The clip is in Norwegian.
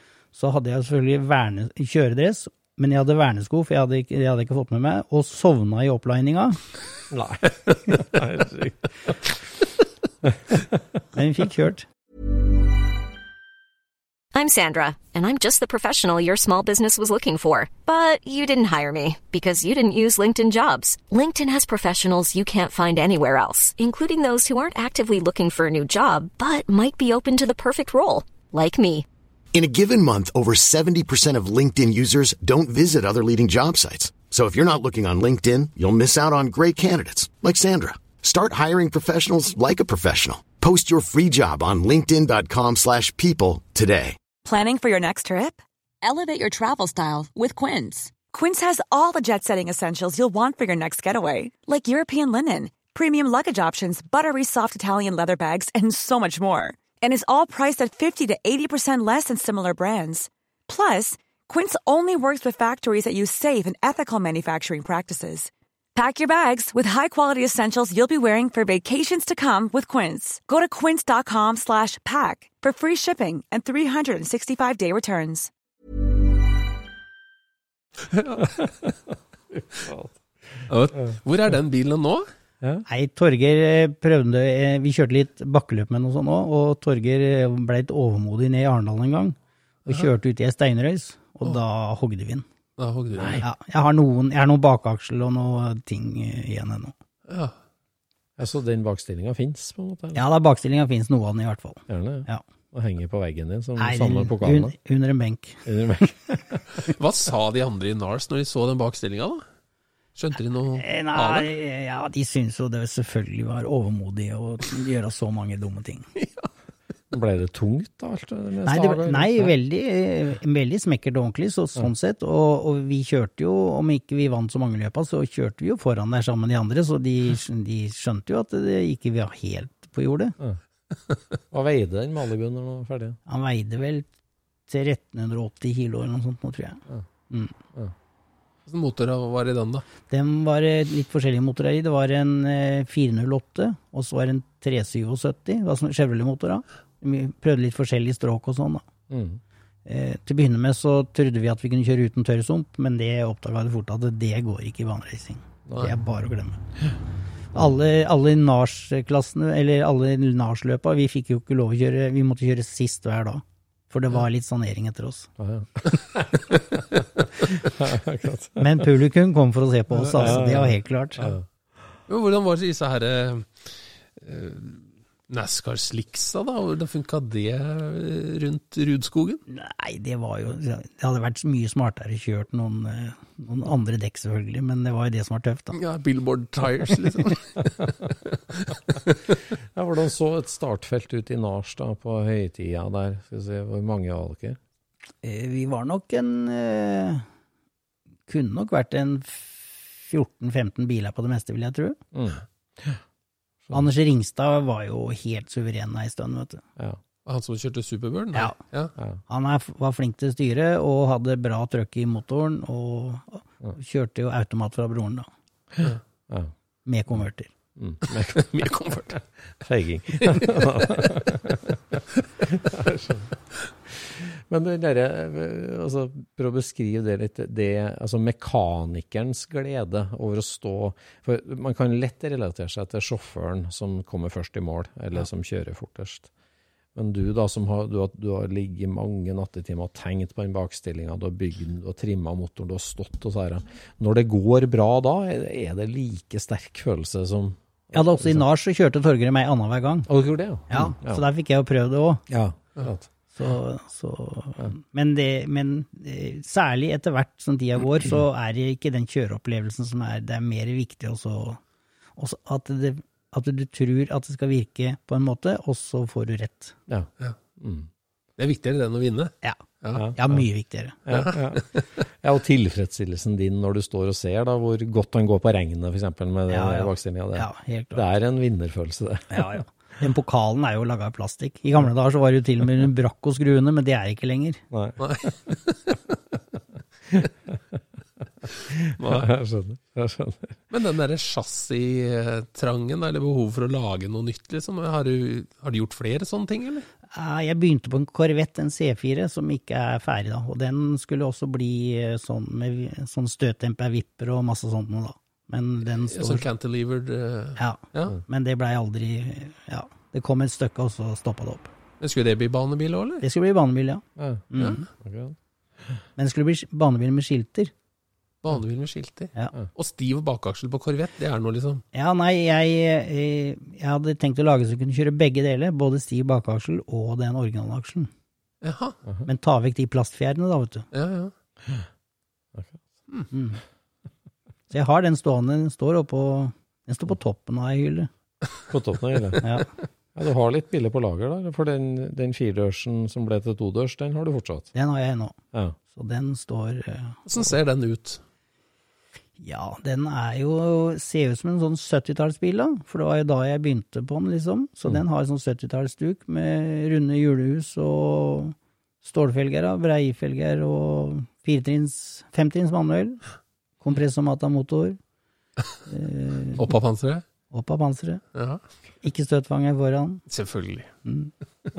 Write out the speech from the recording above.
så hadde jeg selvfølgelig verne, kjøredress, men jeg hadde vernesko, for jeg hadde, ikke- det hadde jeg ikke fått med meg, og sovna i opplininga. Men vi fikk kjørt. I'm Sandra, and I'm just the professional your small business was looking for. But you didn't hire me because you didn't use LinkedIn jobs. LinkedIn has professionals you can't find anywhere else, including those who aren't actively looking for a new job but might be open to the perfect role, like me. In a given month, over 70% of LinkedIn users don't visit other leading job sites. So if you're not looking on LinkedIn, you'll miss out on great candidates like Sandra. Start hiring professionals like a professional. Post your free job on linkedin.com/people slash people today. Planning for your next trip? Elevate your travel style with Quince. Quince has all the jet setting essentials you'll want for your next getaway, like European linen, premium luggage options, buttery soft Italian leather bags, and so much more. And is all priced at 50 to 80% less than similar brands. Plus, Quince only works with factories that use safe and ethical manufacturing practices. Pack your bags with high-quality essentials you'll be wearing for vacations to come with Quince. Go to quince.com slash pack for free shipping and 365-day returns. Ja, vet- Hvor er den bilen nå? Nei, Torgeir eh, prøvde eh, Vi kjørte litt bakkeløp med noe sånt òg, og Torgeir eh, ble litt overmodig ned i Arendal en gang. Og kjørte ut i ei steinrøys, og da hogde vi den. Da hogde du den. Ja, jeg har noen, jeg har noen bakaksel og noen ting eh, igjen ennå. Ja. Ja, så den bakstillinga fins, på en måte? Ja, da bakstillinga finnes noe av den i hvert fall. Gjerne. Ja. og henger på veggen din som Nei, samler un, pokalene. under en benk. Under benken. Hva sa de andre i Nars når de så den bakstillinga, da? Skjønte de noe Eh, av det? Nei, ja, de syntes jo det selvfølgelig var overmodig å gjøre så mange dumme ting. Ble det tungt, da? Alt, det med Nei, det, stager? nei veldig, eh, veldig smekkert og ordentlig, så, sånn sett. Og, og vi kjørte jo, om ikke vi vant så mange løpa, så kjørte vi jo foran der sammen med de andre, så de, skj- de skjønte jo at det ikke var helt på jordet. Hva veide den Malibu når den var ferdig? Han veide vel 1380 kilo eller noe sånt nå, tror jeg. Hvilken motor var i den, da? Den var eh, litt forskjellige motorer i. Det var en eh, 408, og så var det en 377. Det var sånn Chevrolet-motor, da. Vi prøvde litt forskjellige stråk og sånn, da. Mm. Eh, til å begynne med så trodde vi at vi kunne kjøre uten tørrsump, men det oppdaga vi fort at det går ikke i baneracing. Det er bare å glemme. Alle, alle NARS-klassene, eller alle NARS-løpa, vi fikk jo ikke lov å kjøre, vi måtte kjøre sist hver dag. For det var litt sanering etter oss. Ah, ja. Akkurat. Men publikum kom for å se på oss, altså. Det var helt klart. Jo, hvordan var disse her eh, eh, NASCAR-slicksa, da? Hvordan funka det eh, rundt Rudskogen? Nei, det var jo Det hadde vært mye smartere kjørt noen, eh, noen andre dekk, selvfølgelig, men det var jo det som var tøft, da. Ja, Billboard Tires, liksom. Ja, hvordan så et startfelt ut i Nars da, på høytida der? Skal vi se, Hvor mange var dere? Eh, Vi var nok en eh, Kunne nok vært en 14-15 biler på det meste, vil jeg tro. Mm. Anders Ringstad var jo helt suveren ei stund, vet du. Ja. Han som kjørte Superburn? Ja. ja. Han er, var flink til å styre og hadde bra trøkk i motoren, og og kjørte jo automat fra broren, da. ja. Med konverter. Mm. Mye komfort. Feiging. Men det dere, altså, prøv å beskrive det litt, det, altså mekanikernes glede over å stå For man kan lett relatere seg til sjåføren som kommer først i mål, eller som kjører fortest. Men du da, som har, du har, du har ligget mange nattetimer og tenkt på den bakstillinga, du har bygd den, du har trimma motoren, du har stått og så her. Når det går bra da, er det- er det like sterk følelse som Ja, da også i Nars så kjørte Torgeir meg annenhver gang. Å, dere gjorde det, ja? Ja, Mm, Så der fikk jeg jo prøvd det òg. Ja, akkurat. Så, så, men, det, men eh, særlig etter hvert som tida går, så er det ikke den kjøreopplevelsen som er Det er mer viktig også, også at, det, at du tror at det skal virke på en måte, og så får du rett. Ja. Mm. Det er viktigere enn å vinne. Ja. Ja, mye viktigere. Ja, ja. ja, og tilfredsstillelsen din når du står og ser da, hvor godt han går på regnet, f.eks. med den Ja, ja. vaksinen. Det, Ja, helt klart. det er en vinnerfølelse, det. Ja, ja. Den pokalen er jo laga av plastikk. I gamle dager så var det jo til og med en brakk å skru under, men det er ikke lenger. Nei. Nei. Jeg skjønner. Jeg skjønner. Men den derre chassistrangen, eller behovet for å lage noe nytt, liksom, har du, har du gjort flere sånne ting, eller? Eh, Jeg begynte på en Corvette, en C4, som ikke er ferdig da. Og den skulle også bli eh, sånn med vi- sånn støtdempervipper og masse sånt noe da. Men den Sånn står cantilevered eh, Ja. ja. Men det blei aldri Ja. Det kom et stykke, og så stoppa det opp. Men Skulle det bli banebil òg, eller? Det skulle bli banebil, ja. Ja. Mm. akkurat. Men det skulle bli sk- banebil med skilter. Banebil med skilter. Ja. Og stiv bakaksel på Corvette, det er noe, liksom. Ja, nei, jeg, eh, jeg hadde tenkt å lage så jeg kunne kjøre begge deler, både stiv bakaksel og den originalaksjen. Jaha. Men ta vekk de plastfjærene, da, vet du. Ja, ja. Så jeg har den stående, den står oppå Den står på toppen av ei hylle. På toppen av hele. Ja. Ja, du har litt biler på lager, da. For den, den firedørsen som ble til todørs, den har du fortsatt. Den har jeg nå. Ja. Så den står eh, Åssen ser den ut? Ja, den er jo Ser ut som en sånn 70-tallsbil, da. For det var jo da jeg begynte på den, liksom. Så den har sånn 70-tallsduk med runde hjulhus og stålfelger, da. Breifelger og firetrinns Femtrinns manuell. Kompressomata motor. Eh, Opp av panseret? Opp av panseret. Ja, Ikke støtfanger foran. selvfølgelig. Mm.